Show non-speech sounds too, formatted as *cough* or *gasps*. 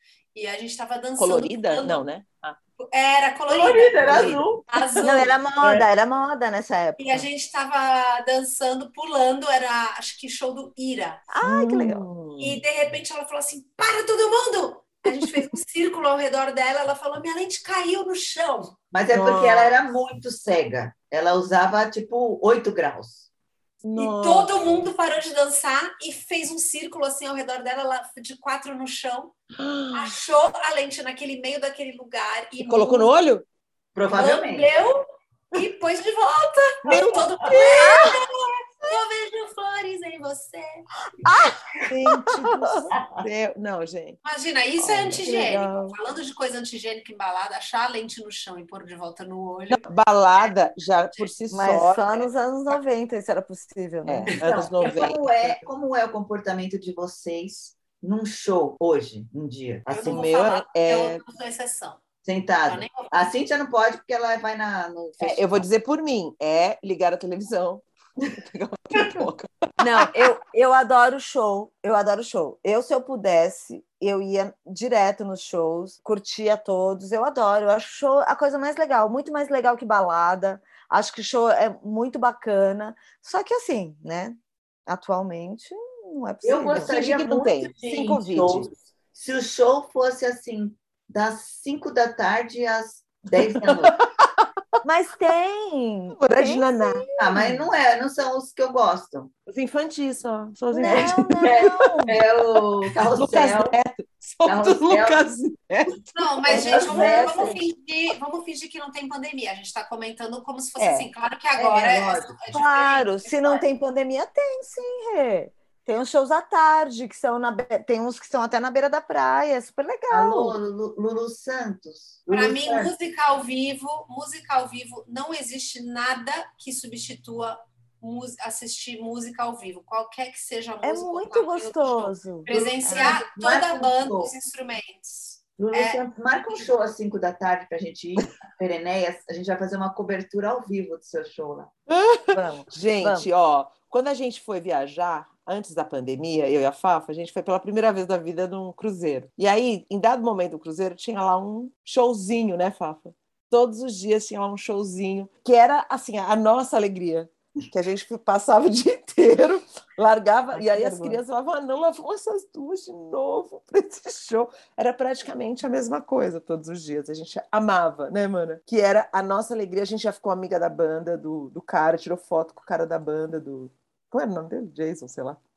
E a gente estava dançando. Colorida? pulando. Não, né? Ah, Era colorida. Colorida, era azul. Azul. Não, era moda, era moda nessa época. E a gente estava dançando, pulando, era acho que show do Ira. Ai, que legal. Hum. E de repente ela falou assim: para todo mundo! A gente fez um círculo ao redor dela, ela falou: minha lente caiu no chão. Mas é porque ela era muito cega. Ela usava, tipo, 8 graus. E Nossa. todo mundo parou de dançar e fez um círculo assim ao redor dela, ela de quatro no *gasps* chão, achou a lente naquele meio daquele lugar e E colocou no olho? Provavelmente. lambeu e pôs de volta. Meu todo mundo. "Ah, Eu vejo flores em você. Gente do céu. Não, gente. Imagina, isso é Olha, que antigênico. legal. Falando de coisa antigênica embalada, achar a lente no chão e pôr de volta no olho. Balada já por si Hum, Mas só. só nos anos 90 isso era possível, né? É, anos Então, 90. Como é, como é o comportamento de vocês num show hoje, um dia? Eu não Assim, o vou meu falar, é- eu não sou exceção. Eu sentado. nem vou A Cíntia não pode, porque ela vai na, no É, eu vou dizer por mim, é ligar a televisão, *laughs* pegar uma pipoca. Não, eu, eu adoro show, eu adoro show. Eu, se eu pudesse, eu ia direto nos shows, curtia todos, eu adoro. Eu acho show a coisa mais legal, muito mais legal que balada. Acho que show é muito bacana. Só que assim, né? Atualmente não é possível. Eu gostaria Finge que não muito tem, de ir sem em Covid. shows. Se o show fosse assim, das 5 da tarde às 10 da noite. Mas *laughs* tem! Hora de tem naná. ah, mas não é, não são os que eu gosto. Os infantis só, só os Não, infantis. não. É o Lucas é Carrossel. Neto, só Carrossel. do Lucas Neto. Não, mas, Eu É gente, não vamos, sou vamos essa. fingir, vamos fingir que não tem pandemia. A gente está comentando como se fosse É. assim. Claro que agora É, é, lógico. é Claro, diferente. se não tem pandemia, tem sim, Rê. Tem os shows à tarde, que são na be- tem uns que são até na beira da praia, é super legal. Alô, Lulu, Lulu Santos. Para Lulu mim, é. Santos. música ao vivo, música ao vivo, não existe nada que substitua mus- assistir música ao vivo, qualquer que seja a música. É ou muito qualquer outro show. gostoso. Presenciar É, Marca um toda a banda, show. os instrumentos. Lulu É. Santos, marca um show às 5 da tarde pra gente ir. Perenéias, a gente vai fazer uma cobertura ao vivo do seu show lá. Vamos. Gente, ó, quando a gente foi viajar, antes da pandemia, eu e a Fafa, a gente foi pela primeira vez da vida num cruzeiro. E aí, em dado momento do cruzeiro, tinha lá um showzinho, né, Fafa? Todos os dias tinha lá um showzinho, que era, assim, a nossa alegria. Que a gente passava o *laughs* dia inteiro, largava, Ai, e que aí as vergonha. crianças falavam: ah, não, lá vão essas duas de novo *laughs* pra esse show. Era praticamente a mesma coisa todos os dias. A gente amava, né, mana? Que era a nossa alegria. A gente já ficou amiga da banda, do, do cara, tirou foto com o cara da banda, do. Qual era o nome dele? Jason, sei lá.